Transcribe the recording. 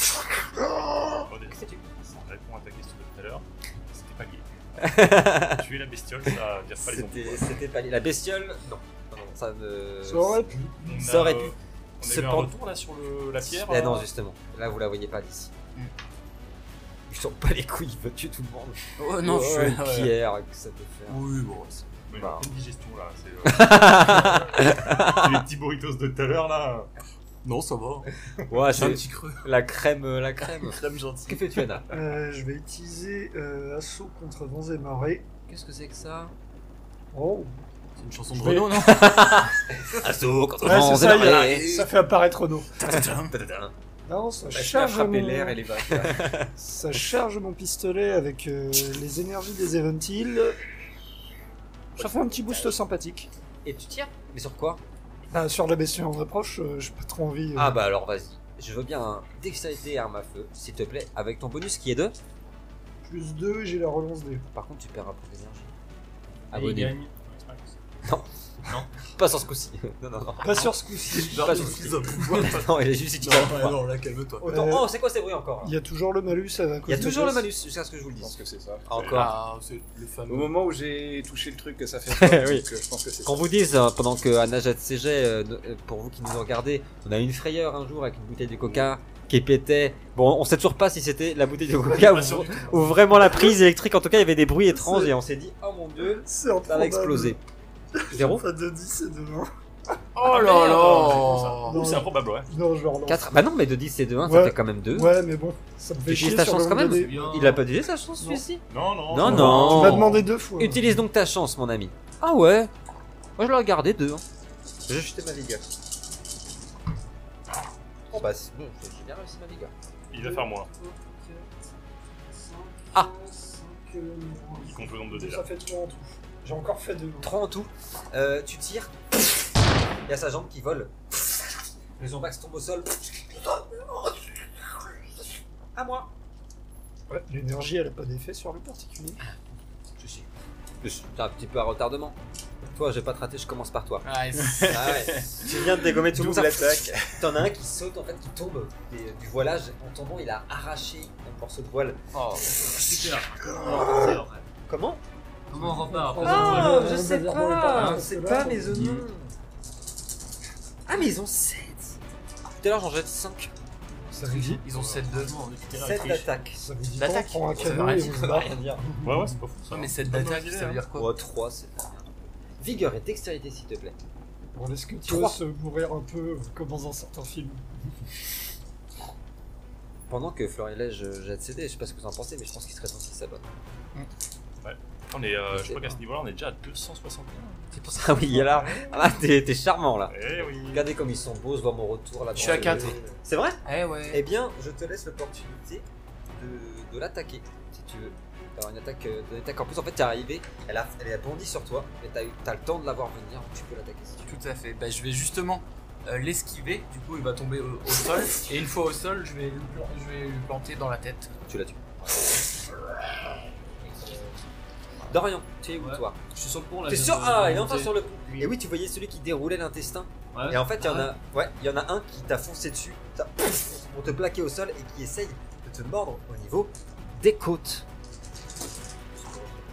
Oh. Oh, Ça répond à ta question de tout à l'heure. C'était pas gay. Tuer la bestiole, ça vire pas les zombies. C'était c'était pas La bestiole, non. Non, non, ça ne. Ça aurait pu. On a, ça aurait pu. euh, On a eu un Cependant- retour là sur le- la pierre. Eh non, euh, justement. Là, vous la voyez pas d'ici. Mm. Ils sont pas les couilles, ils veulent tuer tout le monde. Oh non, Oh, une je suis. ouais. pierre, que ça peut faire. Oui, bon. c'est- mais bah. une digestion là. C'est euh, c'est les petits burritos de tout à l'heure là. Non, ça va. Ouais, J'ai un c'est petit creux. la crème, euh, la crème. L'homme gentil. que fais-tu, Anna Euh, je vais utiliser euh, assaut contre vents et marées. Qu'est-ce que c'est que ça Oh. C'est une chanson de Je vais- Renaud, non Assaut contre Ouais, vents c'est et ça, il y a- marées. ça fait apparaître Renaud. Tadadam. Non, Bah, ça Je cherche charge, à mon... l'air et les vagues. ça charge mon pistolet avec euh, les énergies des Event Hill. Ça fait un petit boost sympathique. Et tu tires Mais sur quoi Bah, sur la bestiole en reproche, euh, j'ai pas trop envie. euh. Ah bah alors vas-y. Je veux bien un dextérité et arme à feu, s'il te plaît, avec ton bonus qui est 2. Plus 2, j'ai la relance des. Par contre, tu perds un point d'énergie. Et il Abonné. gagne. Ouais, c'est pas grave. Pas sur ce coup-ci. Non, non, non. Pas sur ce coup-ci. Pas sur ce coup-ci. Non, il a juste dit qu'il en Non, non, là, calme-toi. Autant- Euh, Oh, c'est quoi ces bruits encore Il y a toujours le malus à Il y a toujours le malus. malus, jusqu'à ce que je vous le Je pense dise. que c'est ça. Encore. Oh Ah, c'est le Au fameux. moment où j'ai touché le truc, que ça fait peur, Oui. donc, euh, je pense que c'est ça. Qu'on vous dise, hein, pendant que Anna jette ses jets, euh, no- euh, pour vous qui nous regardez, on a eu une frayeur un jour avec une bouteille de coca qui pétait. Bon, on sait toujours pas si c'était la bouteille de coca ou, Pas sûr du tout. ou vraiment la prise électrique. En tout cas, il y avait des bruits étranges C'est- et on s'est dit, oh mon dieu, C'est ça va exploser. Zéro Pas de 10 et de 20. Oh là Ah, Merde, là c'est cool, ça. Ouh, C'est improbable, ouais. Non, je le relance. 4 Bah non, mais de 10 et de 1, ça Ouais. fait quand même 2. Ouais, mais bon, ça me Tu fait chier utilises ta sur chance le quand nombre même. de dés. Il a pas utilisé sa chance, Non. celui-ci Non, non. Non, c'est- non. Tu m'as demandé deux fois. Utilise donc ta chance, mon ami. Ah ouais Moi, je l'ai regardé, hein. 2. Je jetais ma vigueur. Oh bah, c'est bon, j'ai bien réussi ma vigueur. Il va faire moins. Ah. Il compte le nombre de dés là. Ça fait 3 en tout. J'ai encore fait 2. 3 en tout. Euh, tu tires. Il y a sa jambe qui vole. Le Zombax tombe au sol. À moi. Ouais, l'énergie, elle a pas d'effet sur le particulier. Je sais. T'as un petit peu à retardement. Toi, je vais pas te rater, je commence par toi. Ouais, c'est- Ah ouais. tu viens de dégommer tout le monde. Double attaque. T'en as un qui saute, en fait, qui tombe des- du voilage. En tombant, il a arraché un morceau de voile. Oh. Super. Comment on repart Comment Comment on repart après Ah, Ah, je sais bah, pas. bah, Je sais bah, pas, bah, mais ils en ont. Ah, mais ils ont 7. Tout à l'heure, j'en jette 5. Ça veut dire. Ils ont 7 de. On est tout à l'heure, 7 il triche. d'attaque. Ça veut dire. L'attaque. On prend un Ça canon veut et rien on se barre. dire. Ouais, ouais, c'est pas fou ça. Ah Non, hein. mais 7 d'attaque, ça veut dire quoi 3, Oh, c'est pas bien. Vigueur et dextérité, s'il te plaît. On laisse que tu Trois. se mourir un peu euh, comme dans un certain film. Pendant que Florilège euh, jette ses dés, je sais pas ce que vous en pensez, mais je pense qu'il serait temps qu'il s'abonne. On est, euh, Je sais je crois qu'à pas. ce niveau-là, on est déjà à 261. C'est pour ça, oui, il est là. Ah, bah, t'es t'es charmant là. Eh oui. Regardez comme ils sont beaux, je vois mon retour là-dedans. Je suis à 4. C'est vrai Eh Eh ouais. bien, je te laisse l'opportunité de, de l'attaquer, si tu veux. D'avoir une attaque, euh, une attaque en plus. En fait, t'es arrivé, elle a, elle a bondi sur toi, mais t'as eu- t'as le temps de la voir venir, donc tu peux l'attaquer si tu veux. Tout à fait. Bah, je vais justement euh, l'esquiver. Du coup, il va tomber au, au sol. Et une fois au sol, je vais, le plan- je vais lui planter dans la tête. Tu la tues. Dorian, tu es où Ouais. toi Je suis sur le pont là. T'es je sur viens de- Ah, de il est enfin monter. sur le pont. Et oui, tu voyais celui qui déroulait l'intestin. Ouais. Et en fait, il y en Ah, a, ouais, il y en a un qui t'a foncé dessus, t'as- pour te plaquer au sol et qui essaye de te mordre au niveau des côtes.